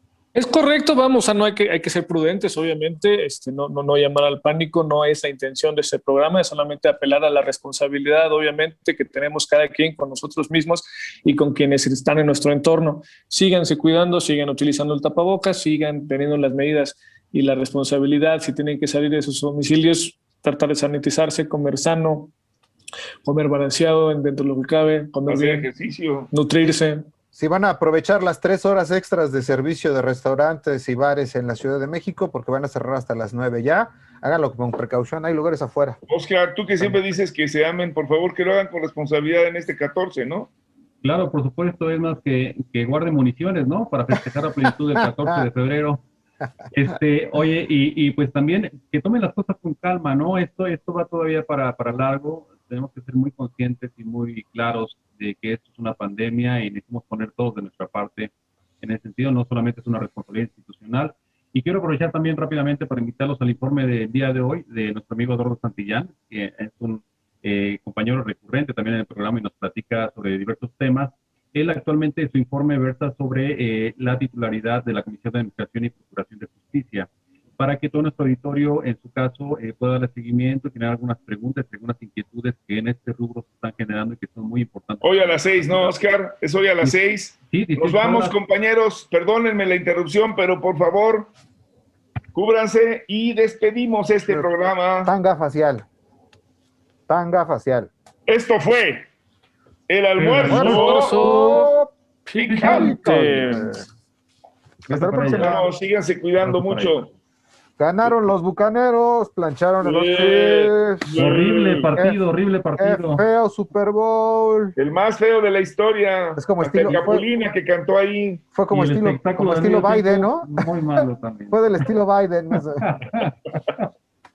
Es correcto, vamos, a no hay que, hay que ser prudentes, obviamente, este, no, no, no llamar al pánico, no es la intención de este programa, es solamente apelar a la responsabilidad, obviamente, que tenemos cada quien con nosotros mismos y con quienes están en nuestro entorno. Síganse cuidando, sigan utilizando el tapabocas, sigan teniendo las medidas y la responsabilidad, si tienen que salir de sus domicilios, tratar de sanitizarse, comer sano, comer balanceado dentro de lo que cabe, comer bien, ejercicio. nutrirse. Si van a aprovechar las tres horas extras de servicio de restaurantes y bares en la Ciudad de México, porque van a cerrar hasta las nueve ya, háganlo con precaución, hay lugares afuera. Oscar, tú que siempre dices que se amen, por favor que lo hagan con responsabilidad en este 14, ¿no? Claro, por supuesto, es más que, que guarden municiones, ¿no? Para festejar la plenitud del 14 de febrero. Este, oye, y, y, pues también que tomen las cosas con calma, ¿no? Esto, esto va todavía para, para largo tenemos que ser muy conscientes y muy claros de que esto es una pandemia y necesitamos poner todos de nuestra parte en ese sentido. No solamente es una responsabilidad institucional. Y quiero aprovechar también rápidamente para invitarlos al informe del día de hoy de nuestro amigo Eduardo Santillán, que es un eh, compañero recurrente también en el programa y nos platica sobre diversos temas. Él actualmente su informe versa sobre eh, la titularidad de la Comisión de Administración y Procuración de Justicia, para que todo nuestro auditorio, en su caso, eh, pueda darle seguimiento, tener algunas preguntas, algunas inquietudes que en este rubro se están generando y que son muy importantes. Hoy a las seis, ¿no, Oscar? Es hoy a las seis. Sí, sí, Nos sí, vamos, horas. compañeros. Perdónenme la interrupción, pero por favor, cúbranse y despedimos este Pero- programa. Tanga facial. Tanga facial. Esto fue el almuerzo. Almuerzo. Picante. Hasta la próxima. Síganse cuidando mucho. Ganaron los bucaneros, plancharon a los. Horrible partido, horrible partido. feo Super Bowl. El más feo de la historia. Es como Hasta estilo- el Capulina que cantó ahí. Fue como estilo, como estilo Biden, ¿no? Muy malo también. Fue del estilo Biden. no sé.